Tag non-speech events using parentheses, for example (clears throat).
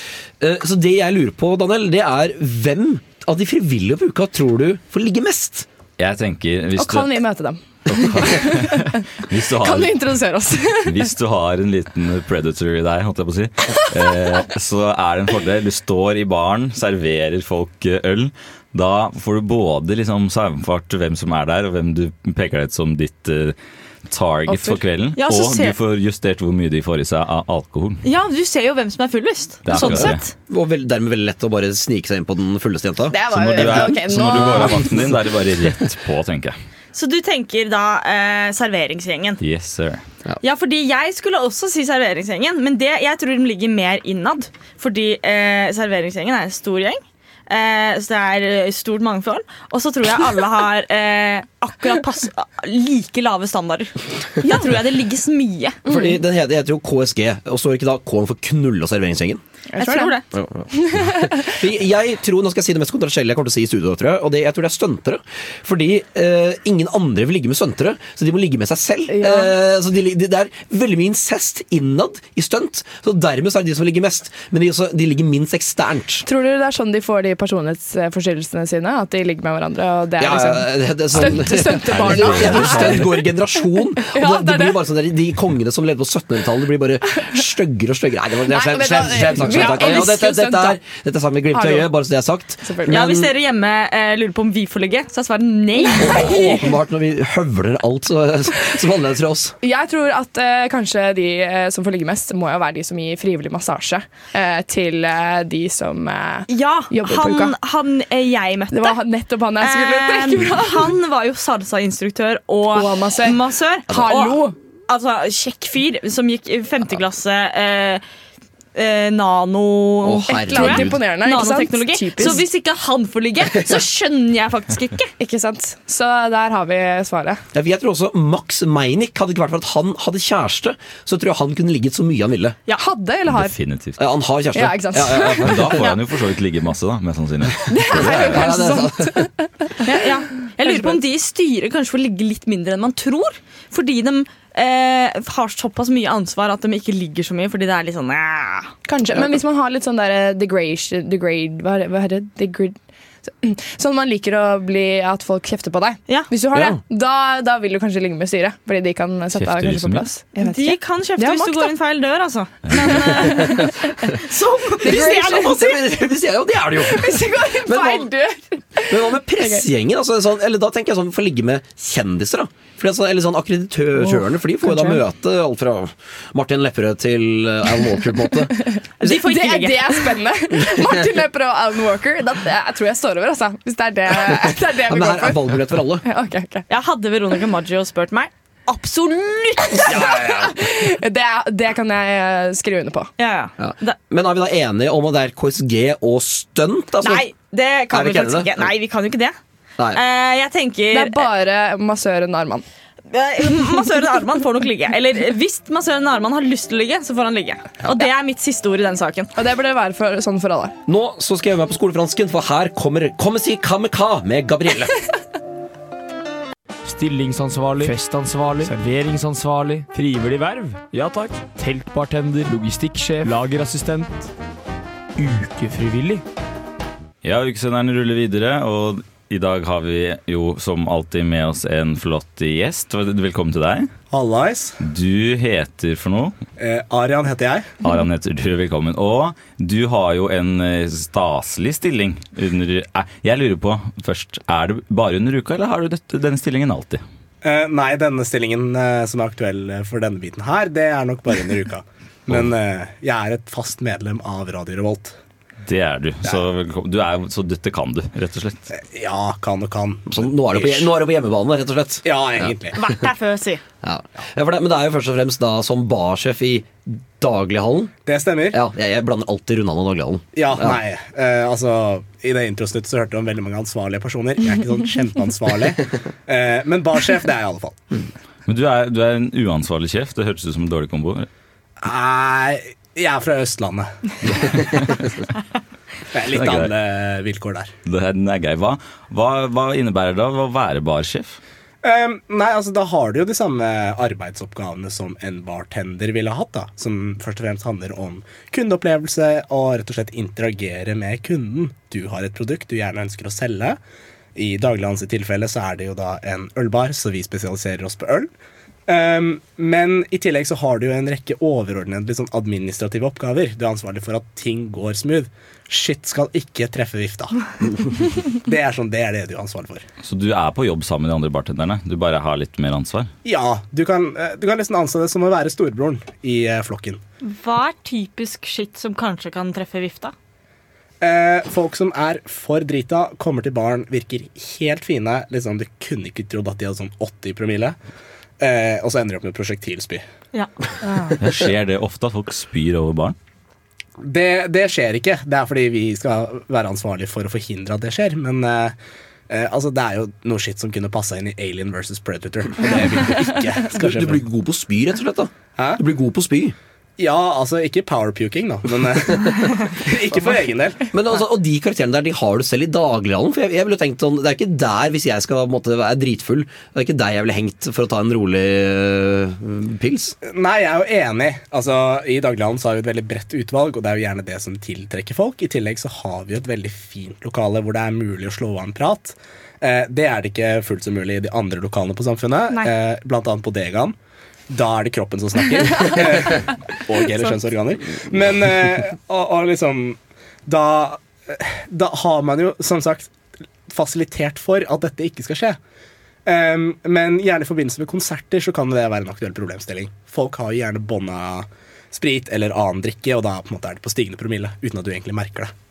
Eh, Så det jeg lurer på, Daniel, det er hvem av de frivillige på uka tror du får ligge mest? Jeg tenker hvis Og kan du, vi møte dem? (laughs) hvis du har Kan du introdusere oss? (laughs) Hvis du har en liten predator i deg, holdt jeg på å si, eh, så er det en fordel. Du står i baren, serverer folk eh, øl. Da får du både liksom saumfart hvem som er der, og hvem du peker deg ut som ditt eh, target Offer. for kvelden. Ja, og ser- du får justert hvor mye de får i seg av alkohol. Ja, du ser jo hvem som er fullest. Det er Sånn sett. Og vel, dermed veldig lett å bare snike seg inn på den fulleste jenta. Det Så var når, er, så når du (laughs) går av vakten din, da er det bare rett på, tenker jeg. Så du tenker da eh, serveringsgjengen? Yes, sir. Ja, fordi jeg skulle også si serveringsgjengen, men det, jeg tror de ligger mer innad. Fordi eh, serveringsgjengen er en stor gjeng. Eh, så det er eh, stort mangfold. Og så tror jeg alle har (laughs) eh, akkurat pass, like lave standarder. Da tror jeg det ligges mye. Fordi Den heter, heter jo KSG, og står ikke da K-en for knulle- og serveringsgjengen? Jeg tror det. Ja, ja. Jeg tror, Nå skal jeg si det mest kontroversielle jeg kommer til å si i studio, tror jeg. Og det, jeg tror det er stuntere. Fordi uh, ingen andre vil ligge med stuntere, så de må ligge med seg selv. Eh, så de, de, det er veldig mye incest innad i stunt, så dermed så er det de som ligger mest. Men de, også, de ligger minst eksternt. Tror du det er sånn de får de personlighetsforstyrrelsene sine? At de ligger med hverandre? Og det er Ja, liksom det, det sånn, Stuntebarna. Stunt går i generasjon. (laughs) Og Ja, det, det det blir det. bare sånn der, De kongene som levde på 1700-tallet, blir bare styggere og styggere. Nei, det var det er det, det, slemt sagt, sagt. Ja, dette, dette, er, dette er sammen med glimt i øyet, bare så det er sagt. Ja, Hvis dere hjemme eh, lurer på om vi får ligge, så er svaret nei. Åpenbart, når vi høvler alt så, som annerledes fra oss. Jeg tror at eh, kanskje de eh, som får ligge mest, må jo være de som gir frivillig massasje eh, til eh, de som eh, Ja, jobber på uka. uka. han jeg møtte Det var nettopp han jeg skulle trekke fra. Han var jo salsa-instruktør og, Og massør. Hallo! Og, altså, kjekk fyr som gikk i femte klasse. Eh, eh, nano Oh, et eller annet. Imponerende. Nanoteknologi. Så hvis ikke han får ligge, (laughs) så skjønner jeg faktisk ikke. Ikke sant? Så der har vi svaret. Ja, jeg tror også Max Meinick hadde ikke vært for at han hadde kjæreste, så tror jeg han kunne ligget så mye han ville. Ja, hadde eller har? Definitivt. Ja, han har kjæreste. Ja, ikke sant? Ja, ja, ja. (laughs) Men da får han jo for så vidt ligge masse, da, mest sannsynlig. Ja, (laughs) ja, det er sant. Ja, ja. Jeg lurer på om de i styret kanskje får ligge litt mindre enn man tror. Fordi de eh, har såpass mye ansvar at de ikke ligger så mye. Fordi det er litt sånn eh. Kanskje. Men hvis man har litt sånn der degrade, degrade Hva er det? Hva er det? Degrade (clears throat) Sånn man liker å bli at folk kjefter på deg. Hvis du har Ja. det, da, da vil du kanskje ligge med styret. Fordi de kan sette deg kanskje på plass. De ikke. kan kjefte Det hvis du går inn feil dør, altså. Men eh, (laughs) Som Hvis det er lov å si! (laughs) Jo, det er det jo. (laughs) Hvis du går inn feil dør. Men hva med pressegjengen? Altså, sånn, eller da tenker jeg sånn, få ligge med kjendiser, da. Fordi, altså, eller sånn Akkreditørene, for de får jo da møte alt fra Martin Lepperød til uh, Alan Walker, på en måte. De får ikke det, ligge. det er spennende. Martin Lepperød og Alan Walker. Da, jeg tror jeg står over, altså. Hvis det er det, (laughs) det, er det Ja, vi men går her er for. valgmulighet for alle. (laughs) Ja, okay, ok. Jeg hadde Veronica Maggio spurt meg. Absolutt! Det, det kan jeg eh, skrive under på. Ja, ja. Ja. Men er vi da enige om at det er KSG og stunt? Altså? Nei, det kan vi vi ikke faktisk ikke. Nei, vi kan jo ikke det. Nei. Eh, jeg tenker Det er bare massøren Arman. Massøren Arman får nok ligge. Eller hvis massøren Arman har lyst til å ligge, så får han ligge. Og det er mitt siste ord i den saken. Og det burde være for, sånn for alle. Nå så skal jeg øve meg på skolefransken, for her kommer Kom si kameka med Gabrielle. (laughs) Stillingsansvarlig, festansvarlig, serveringsansvarlig, frivillig verv, ja takk, teltbartender, logistikksjef, lagerassistent, ukefrivillig. Ja, ukesenderen ruller videre, og i dag har vi jo som alltid med oss en flott gjest. Velkommen til deg. Hallais. Du heter for noe? Eh, Arian heter jeg. Arian heter du, velkommen. Og du har jo en eh, staselig stilling under eh, Jeg lurer på først, er det bare under uka, eller har du dette, denne stillingen alltid? Eh, nei, denne stillingen eh, som er aktuell eh, for denne biten her, det er nok bare under uka. (laughs) Men jeg er et fast medlem av Radio Revolt. Det er du. Så, du er, så dette kan du, rett og slett. Ja, kan og kan. Så nå er du på, nå er du på hjemmebane, rett og slett. Ja, egentlig. Vært der før, si. Ja. Ja, for det, men det er jo først og fremst da som barsjef i Daglighallen. Det stemmer. Ja, jeg, jeg blander alltid Rundan og Daglighallen. Ja, nei. Eh, altså, I det introsnuttet så hørte du om veldig mange ansvarlige personer. Jeg er ikke sånn kjempeansvarlig. (laughs) Eh, men barsjef, det er jeg i alle fall. Men du er, du er en uansvarlig sjef. Det hørtes ut som en dårlig kombo. Nei, jeg er fra Østlandet. (laughs) Det er litt andre vilkår der. Det er, den er grei. Hva, hva, hva innebærer det å være barsjef? Um, nei, altså Da har du jo de samme arbeidsoppgavene som en bartender ville hatt. da Som først og fremst handler om kundeopplevelse og rett og slett interagere med kunden. Du har et produkt du gjerne ønsker å selge. I Daglighandels tilfelle så er det jo da en ølbar, så vi spesialiserer oss på øl. Um, men i tillegg så har du jo en rekke overordnede sånn administrative oppgaver. Du er ansvarlig for at ting går smooth. Shit skal ikke treffe vifta. (laughs) det, er sånn, det er det du er ansvarlig for. Så du er på jobb sammen med de andre bartenderne? Du bare har litt mer ansvar? Ja, du kan, eh, du kan nesten anse det som å være storebroren i eh, flokken. Hva er typisk shit som kanskje kan treffe vifta? Eh, folk som er for drita, kommer til baren, virker helt fine. Liksom, du kunne ikke trodd at de hadde sånn 80 promille. Eh, og så ender de opp med prosjektilspy. Ja. Ja, Skjer det ofte at folk spyr over barn? Det, det skjer ikke. Det er fordi vi skal være ansvarlige for å forhindre at det skjer. Men eh, eh, altså, det er jo noe skitt som kunne passa inn i Alien versus Predator. Og det vil du ikke Du, du blir god på spy, rett og slett. da Du blir god på spy. Ja, altså ikke powerpuking, da. Men eh, (laughs) ikke for egen del. Men altså, Og de karakterene der, de har du selv i daglighallen? For jeg, jeg ville tenkt sånn, Det er ikke der, hvis jeg skal måtte være dritfull, det er ikke der jeg ville hengt for å ta en rolig uh, pils. Nei, jeg er jo enig. Altså, I daglighallen så har vi et veldig bredt utvalg, og det er jo gjerne det som tiltrekker folk. I tillegg så har vi jo et veldig fint lokale hvor det er mulig å slå av en prat. Eh, det er det ikke fullt så mulig i de andre lokalene på Samfunnet, eh, blant annet Bodegaen. Da er det kroppen som snakker. (laughs) og eller kjønnsorganer. Men eh, og, og liksom da, da har man jo som sagt fasilitert for at dette ikke skal skje. Um, men gjerne i forbindelse med konserter så kan det være en aktuell problemstilling. Folk har jo gjerne bånda sprit eller annen drikke, og da på en måte er det på stigende promille uten at du egentlig merker det.